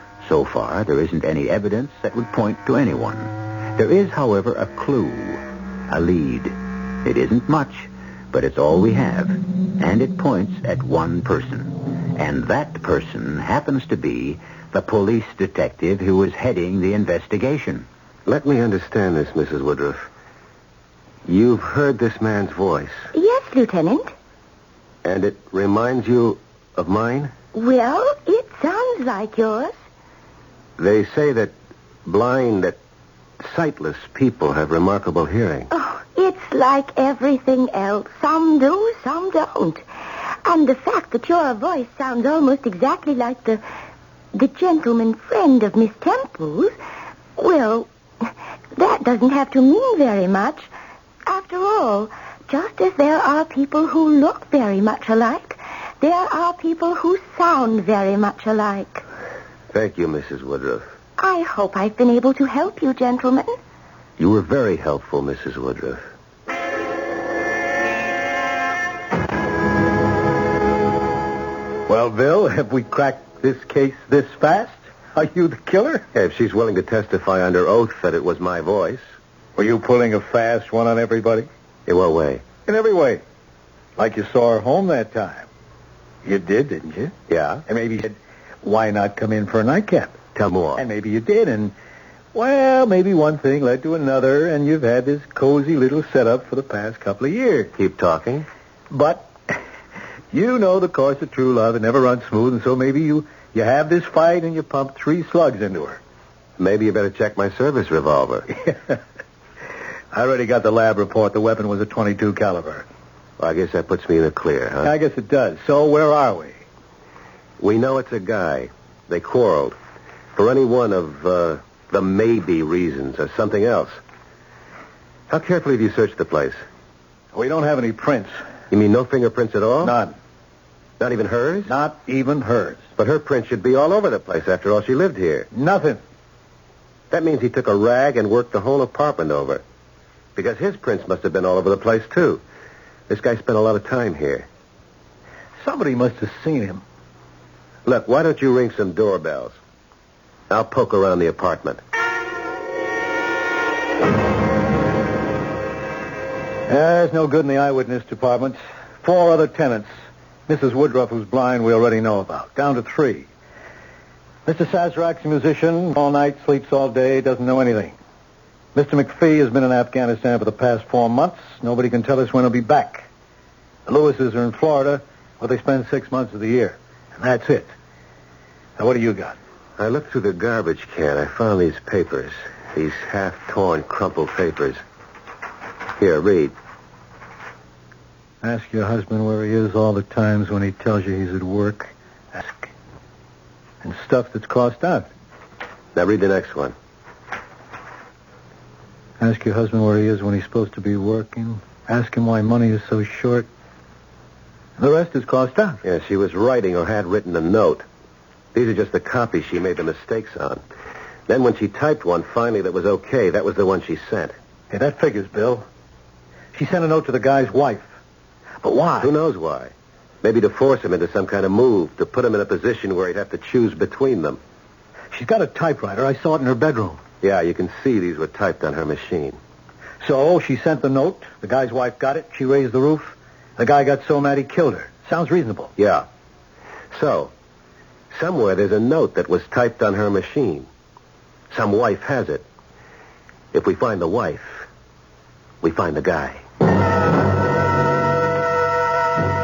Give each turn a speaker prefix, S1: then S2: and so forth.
S1: So far, there isn't any evidence that would point to anyone. There is, however, a clue, a lead. It isn't much, but it's all we have, and it points at one person. And that person happens to be the police detective who is heading the investigation.
S2: Let me understand this, Mrs. Woodruff. You've heard this man's voice,
S3: Yes, Lieutenant.
S2: and it reminds you of mine?
S3: Well, it sounds like yours.
S2: They say that blind, that sightless people have remarkable hearing.
S3: Oh, it's like everything else. Some do, some don't. And the fact that your voice sounds almost exactly like the the gentleman friend of Miss Temple's, well, that doesn't have to mean very much. After all, just as there are people who look very much alike, there are people who sound very much alike.
S2: Thank you, Mrs. Woodruff.
S3: I hope I've been able to help you, gentlemen.
S2: You were very helpful, Mrs. Woodruff.
S4: Well, Bill, have we cracked this case this fast? Are you the killer?
S2: If she's willing to testify under oath that it was my voice,
S4: Were you pulling a fast one on everybody?
S2: in what way?
S4: In every way. Like you saw her home that time. You did, didn't you?
S2: Yeah.
S4: And maybe you said, why not come in for a nightcap?
S2: Tell me more.
S4: And maybe you did, and, well, maybe one thing led to another, and you've had this cozy little setup for the past couple of years.
S2: Keep talking.
S4: But you know the course of true love. It never runs smooth, and so maybe you, you have this fight and you pump three slugs into her.
S2: Maybe you better check my service revolver.
S4: I already got the lab report. The weapon was a 22 caliber.
S2: Well, I guess that puts me in the clear, huh?
S4: I guess it does. So where are we?
S2: We know it's a guy. They quarreled. For any one of uh, the maybe reasons or something else. How carefully have you searched the place?
S4: We don't have any prints.
S2: You mean no fingerprints at all?
S4: None.
S2: Not even hers?
S4: Not even hers.
S2: But her print should be all over the place. After all, she lived here.
S4: Nothing.
S2: That means he took a rag and worked the whole apartment over. Because his prints must have been all over the place, too. This guy spent a lot of time here.
S4: Somebody must have seen him.
S2: Look, why don't you ring some doorbells? I'll poke around the apartment.
S4: Yeah, it's no good in the eyewitness department. Four other tenants. Mrs. Woodruff, who's blind, we already know about. Down to three. Mr. Sazerac's a musician, all night, sleeps all day, doesn't know anything. Mr. McPhee has been in Afghanistan for the past four months. Nobody can tell us when he'll be back. The Lewises are in Florida, where they spend six months of the year. And that's it. Now, what do you got?
S2: I looked through the garbage can. I found these papers. These half-torn, crumpled papers. Here, read.
S4: Ask your husband where he is all the times when he tells you he's at work. Ask. And stuff that's crossed out.
S2: Now read the next one.
S4: Ask your husband where he is when he's supposed to be working. Ask him why money is so short. The rest is crossed out.
S2: Yeah, she was writing or had written a note. These are just the copies she made the mistakes on. Then when she typed one finally that was okay, that was the one she sent.
S4: Hey, that figures, Bill. She sent a note to the guy's wife. But why?
S2: Who knows why? Maybe to force him into some kind of move, to put him in a position where he'd have to choose between them.
S4: She's got a typewriter. I saw it in her bedroom.
S2: Yeah, you can see these were typed on her machine.
S4: So she sent the note. The guy's wife got it. She raised the roof. The guy got so mad he killed her. Sounds reasonable.
S2: Yeah. So, somewhere there's a note that was typed on her machine. Some wife has it. If we find the wife, we find the guy.